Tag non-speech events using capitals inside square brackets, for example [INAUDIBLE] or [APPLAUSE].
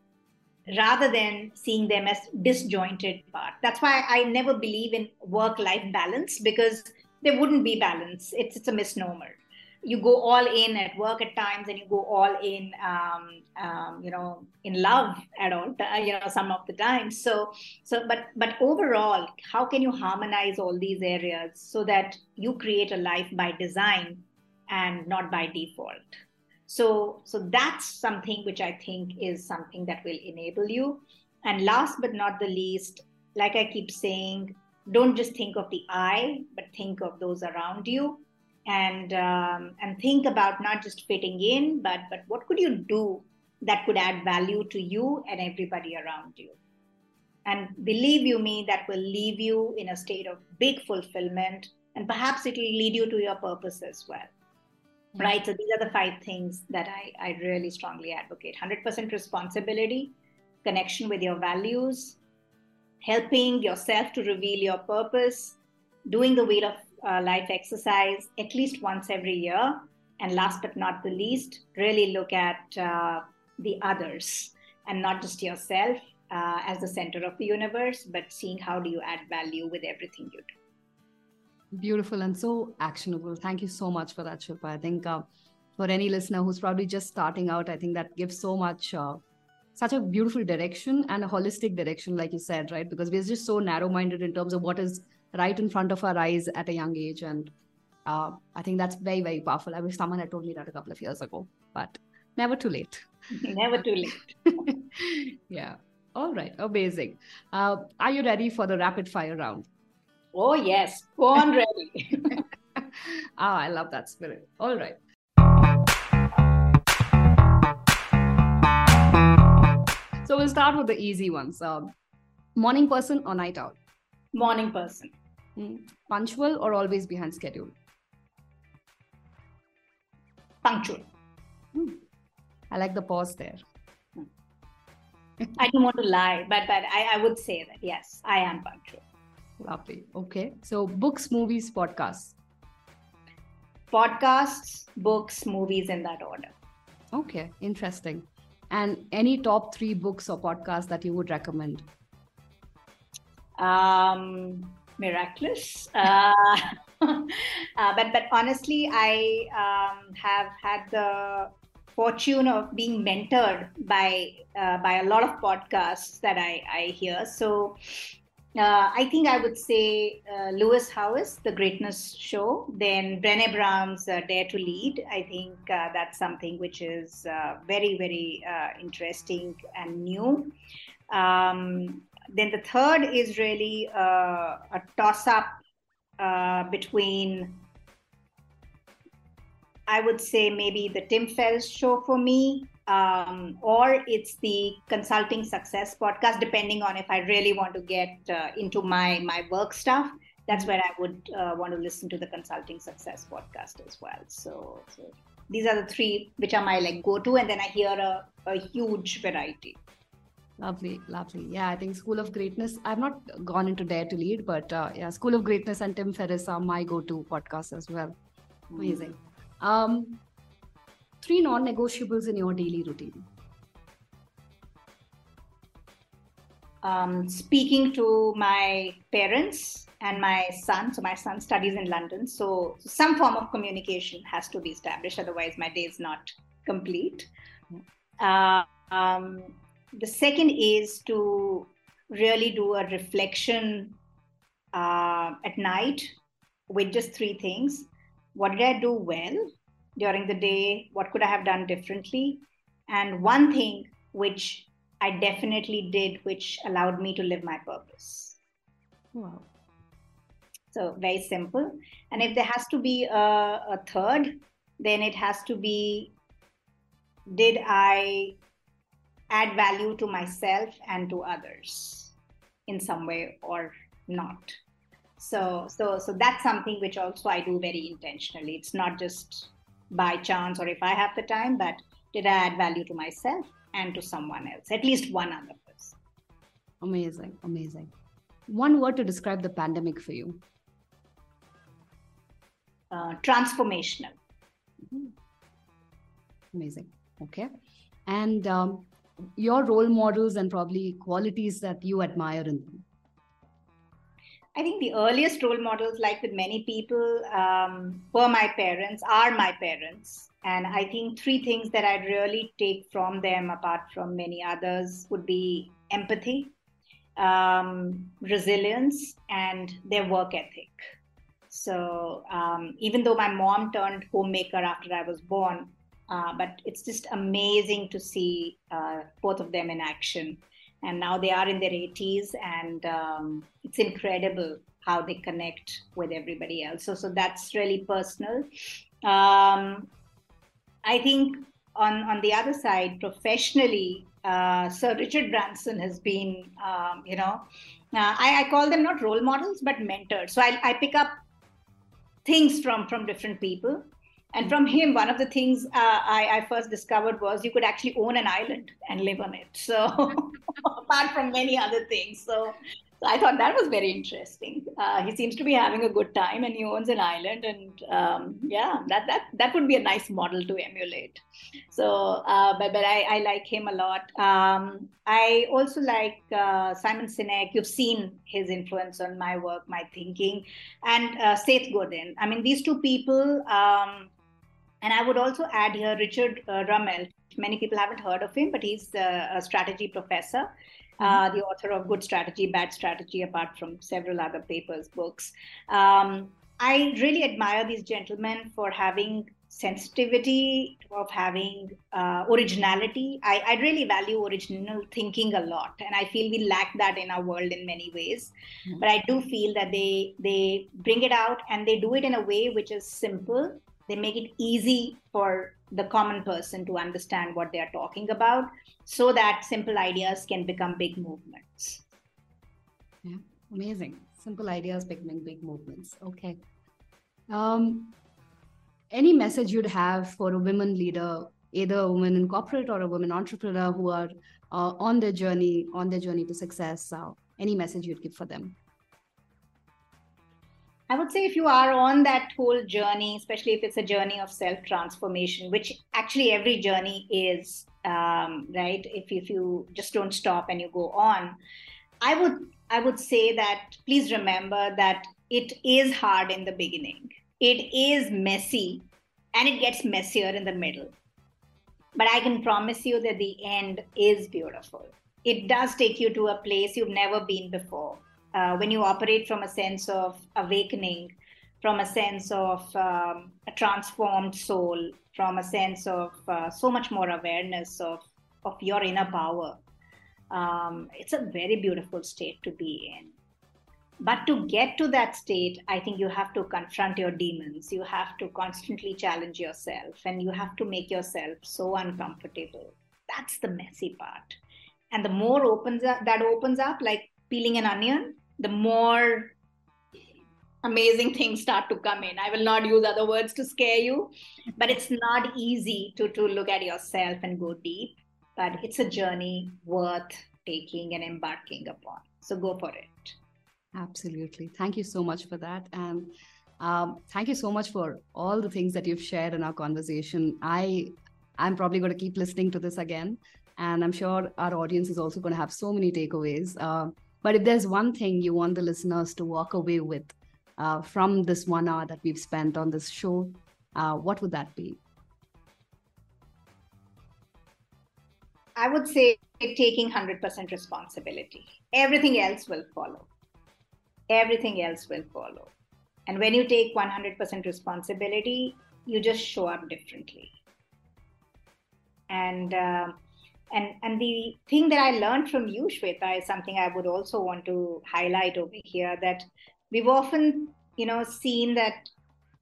rather than seeing them as disjointed part. That's why i never believe in work life balance because there wouldn't be balance. It's it's a misnomer. You go all in at work at times and you go all in um, um, you know in love at all you know some of the times so so but but overall how can you harmonize all these areas so that you create a life by design and not by default so so that's something which i think is something that will enable you and last but not the least like i keep saying don't just think of the i but think of those around you and um, and think about not just fitting in, but but what could you do that could add value to you and everybody around you. And believe you me, that will leave you in a state of big fulfillment, and perhaps it will lead you to your purpose as well. Right. So these are the five things that I, I really strongly advocate 100% responsibility, connection with your values, helping yourself to reveal your purpose, doing the wheel of uh, life exercise at least once every year. And last but not the least, really look at uh, the others and not just yourself uh, as the center of the universe, but seeing how do you add value with everything you do. Beautiful and so actionable. Thank you so much for that, Shilpa. I think uh, for any listener who's probably just starting out, I think that gives so much uh, such a beautiful direction and a holistic direction like you said right because we're just so narrow minded in terms of what is right in front of our eyes at a young age. And uh, I think that's very, very powerful. I wish someone had told me that a couple of years ago, but never too late. [LAUGHS] never too late. [LAUGHS] yeah. All right. Amazing. Uh, are you ready for the rapid fire round? Oh, yes. Born ready. oh, [LAUGHS] I love that spirit. All right. So we'll start with the easy ones. Um, morning person or night out? Morning person. Mm. Punctual or always behind schedule? Punctual. Mm. I like the pause there. I don't want to lie, but but I, I would say that yes, I am punctual. Lovely. Okay. So books, movies, podcasts. Podcasts, books, movies in that order. Okay, interesting. And any top three books or podcasts that you would recommend? Um, miraculous. Uh, [LAUGHS] uh, but but honestly, I um, have had the fortune of being mentored by uh, by a lot of podcasts that I, I hear. So uh, I think I would say uh, Lewis Howes, The Greatness Show, then Brené Brown's uh, Dare to Lead. I think uh, that's something which is uh, very, very uh, interesting and new. Um, then the third is really a toss up between, I would say, maybe the Tim Ferriss show for me um, or it's the consulting success podcast depending on if i really want to get uh, into my my work stuff that's where i would uh, want to listen to the consulting success podcast as well. So, so these are the three which are my like go to and then i hear a, a huge variety. Lovely lovely. Yeah i think school of greatness i've not gone into dare to lead but uh, yeah school of greatness and tim ferriss are my go-to podcasts as well. Amazing. Mm. um three non negotiables in your daily routine? Um, speaking to my parents and my son. So, my son studies in London. So, some form of communication has to be established. Otherwise, my day is not complete. Uh, um, the second is to really do a reflection uh, at night with just three things. What did I do well? During the day, what could I have done differently? And one thing which I definitely did, which allowed me to live my purpose. Wow. So, very simple. And if there has to be a, a third, then it has to be did I add value to myself and to others in some way or not? So, so, so that's something which also I do very intentionally. It's not just by chance or if I have the time, but did I add value to myself and to someone else, at least one other person? Amazing, amazing. One word to describe the pandemic for you? Uh, transformational. Mm-hmm. Amazing. Okay. And um, your role models and probably qualities that you admire in them? I think the earliest role models, like with many people, um, were my parents, are my parents. And I think three things that I'd really take from them, apart from many others, would be empathy, um, resilience, and their work ethic. So um, even though my mom turned homemaker after I was born, uh, but it's just amazing to see uh, both of them in action and now they are in their 80s and um, it's incredible how they connect with everybody else. So so that's really personal. Um, i think on on the other side professionally uh, sir richard branson has been um, you know uh, I, I, call them not role models but mentors. So I, I pick up things from from different people and from him, one of the things uh, I, I, first discovered was you could actually own an island and live on it. So, [LAUGHS] apart from many other things. So, so I thought that was very interesting. Uh, he seems to be having a good time and he owns an island. And um, yeah, that, that, that would be a nice model to emulate. So, uh, but, but I, I like him a lot. Um, I also like uh, Simon Sinek. You've seen his influence on my work, my thinking, and uh, Seth Godin. I mean, these two people. Um, and I would also add here Richard uh, Rumelt. Many people haven't heard of him, but he's uh, a strategy professor, uh, mm-hmm. the author of Good Strategy, Bad Strategy, apart from several other papers, books. Um, I really admire these gentlemen for having sensitivity, of having uh, originality. I, I, really value original thinking a lot, and I feel we lack that in our world in many ways. Mm-hmm. But I do feel that they they bring it out and they do it in a way which is simple they make it easy for the common person to understand what they are talking about so that simple ideas can become big movements. Yeah, amazing. Simple ideas becoming big movements. Okay. Um, any message you'd have for a women leader, either a woman in corporate or a woman entrepreneur who are uh, on their journey, on their journey to success? Uh, any message you'd give for them? I would say if you are on that whole journey, especially if it's a journey of self transformation, which actually every journey is, um, right? If if you just don't stop and you go on, I would I would say that please remember that it is hard in the beginning. It is messy, and it gets messier in the middle. but I can promise you that the end is beautiful. It does take you to a place you've never been before. Uh, when you operate from a sense of awakening, from a sense of um, a transformed soul, from a sense of uh, so much more awareness of, of your inner power, um, it's a very beautiful state to be in. But to get to that state, I think you have to confront your demons. You have to constantly challenge yourself and you have to make yourself so uncomfortable. That's the messy part. And the more opens up, that opens up, like peeling an onion, the more amazing things start to come in. I will not use other words to scare you, but it's not easy to, to look at yourself and go deep. But it's a journey worth taking and embarking upon. So go for it. Absolutely. Thank you so much for that. And um, thank you so much for all the things that you've shared in our conversation. I I'm probably going to keep listening to this again, and I'm sure our audience is also going to have so many takeaways. Uh, but if there's one thing you want the listeners to walk away with uh, from this one hour that we've spent on this show, uh, what would that be? I would say taking 100% responsibility. Everything else will follow everything else will follow. And when you take 100% responsibility, you just show up differently. And uh, and and the thing that I learned from you, Shweta, is something I would also want to highlight over here. That we've often, you know, seen that